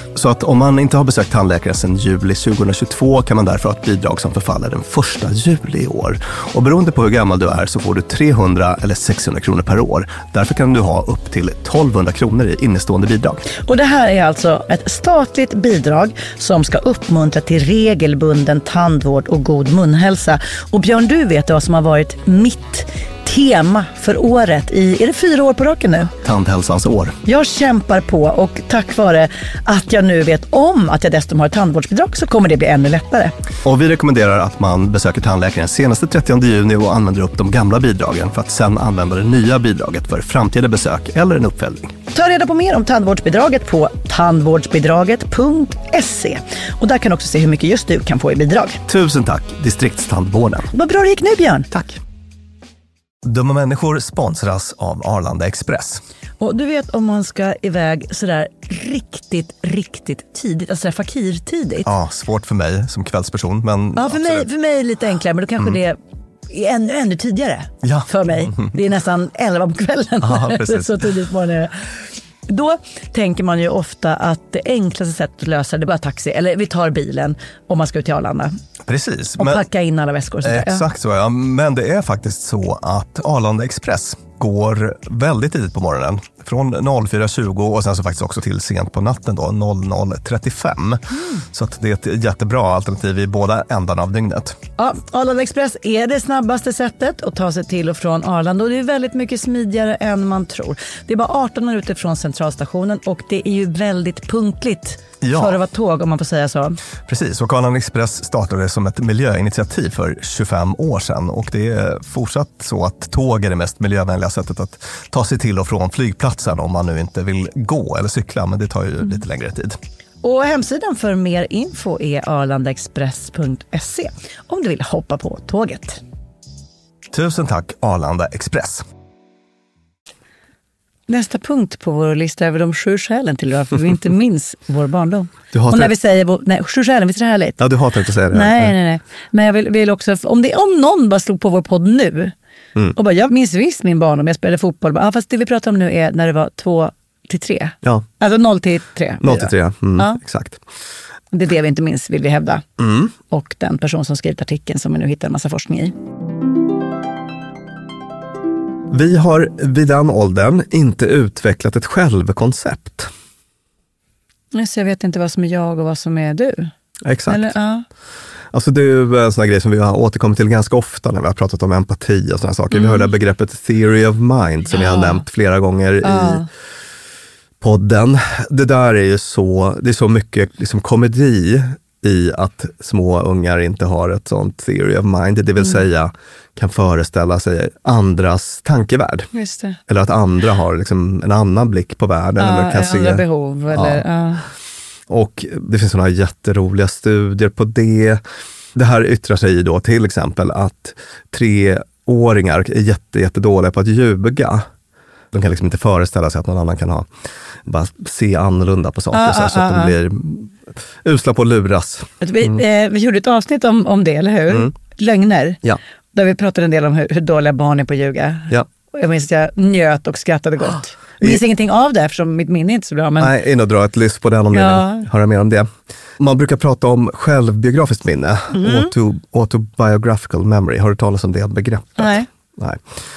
Så att om man inte har besökt tandläkare sedan juli 2022 kan man därför ha ett bidrag som förfaller den första juli i år. Och beroende på hur gammal du är så får du 300 eller 600 kronor per år. Därför kan du ha upp till 1200 kronor i innestående bidrag. Och det här är alltså ett statligt bidrag som ska uppmuntra till regelbunden tandvård och god munhälsa. Och Björn, du vet vad som har varit mitt tema för året i, är det fyra år på raken nu? Tandhälsans år. Jag kämpar på och tack vare att jag nu vet om att jag dessutom har ett tandvårdsbidrag så kommer det bli ännu lättare. Och vi rekommenderar att man besöker tandläkaren senast den 30 juni och använder upp de gamla bidragen för att sen använda det nya bidraget för framtida besök eller en uppföljning. Ta reda på mer om tandvårdsbidraget på tandvårdsbidraget.se. Och där kan du också se hur mycket just du kan få i bidrag. Tusen tack, distriktstandvården. Vad bra det gick nu Björn! Tack. Dumma människor sponsras av Arlanda Express. Och du vet om man ska iväg sådär riktigt, riktigt tidigt, alltså fakirtidigt. Ja, svårt för mig som kvällsperson, men Ja, för mig, för mig är det lite enklare, men då kanske det ännu, ännu tidigare Ja. för mig. Det är nästan 11 på kvällen. Ja, så tidigt på morgonen. Då tänker man ju ofta att det enklaste sättet att lösa det är bara taxi, eller vi tar bilen om man ska ut till Arlanda Precis. och packa in alla väskor. Exakt så ja, men det är faktiskt så att Arlanda Express går väldigt tidigt på morgonen. Från 04.20 och sen så faktiskt också till sent på natten då, 00.35. Mm. Så det är ett jättebra alternativ i båda ändarna av dygnet. Ja, Arlanda Express är det snabbaste sättet att ta sig till och från Arlanda och det är väldigt mycket smidigare än man tror. Det är bara 18 minuter från centralstationen och det är ju väldigt punktligt Ja. för att vara tåg om man får säga så. Precis, och Arlanda Express startade som ett miljöinitiativ för 25 år sedan och det är fortsatt så att tåg är det mest miljövänliga sättet att ta sig till och från flygplatsen om man nu inte vill gå eller cykla, men det tar ju lite längre tid. Och hemsidan för mer info är arlandaexpress.se om du vill hoppa på tåget. Tusen tack Arlanda Express. Nästa punkt på vår lista över de sju skälen till varför vi inte minns vår barndom. Du hatar- Och när vi säger nej, sju skälen, visst är det härligt? Ja, du hatar inte att säga det. Nej, nej, nej. Men jag vill, vill också, om, det, om någon bara slog på vår podd nu Mm. och bara, jag minns visst min barndom, jag spelade fotboll. Ja, fast det vi pratar om nu är när det var två till tre. Ja, Alltså noll till tre. 0 till 3. Mm, Ja. Exakt. Det är det vi inte minns, vill vi hävda. Mm. Och den person som skrivit artikeln som vi nu hittar en massa forskning i. Vi har vid den åldern inte utvecklat ett självkoncept. Så jag vet inte vad som är jag och vad som är du. Exakt. Eller, ja. Alltså det är en sån grej som vi har återkommit till ganska ofta när vi har pratat om empati och sådana saker. Vi har det begreppet theory of mind som vi har Mm. Ja. nämnt flera gånger i Ja. podden. Det där är ju så, det är så mycket liksom komedi i att små ungar inte har ett sånt theory of mind, det Mm. vill säga kan föreställa sig andras tankevärld. Eller att andra har liksom en annan blick på världen. eller kan Ja, se, behov. Eller, ja. Och det finns sådana jätteroliga studier på det. Det här yttrar sig i då till exempel att treåringar är jätte, jättedåliga på att ljuga. De kan liksom inte föreställa sig att någon annan kan ha, bara se annorlunda på saker Ah, så, här, så ah, att ah, de blir usla på att luras. Vi, eh, vi gjorde ett avsnitt om, om det, eller hur? Mm. Lögner. Ja. Där vi pratade en del om hur, hur dåliga barn är på att ljuga. Ja. Och jag minns att jag njöt och skrattade gott. Jag minns ingenting av det eftersom mitt minne är inte så bra. Men, Nej, in och dra ett lyss på den om Ja. ni vill höra mer om det. Man brukar prata om självbiografiskt minne, Mm. auto, autobiographical memory. Har du talat om det begreppet? Nej. Nej.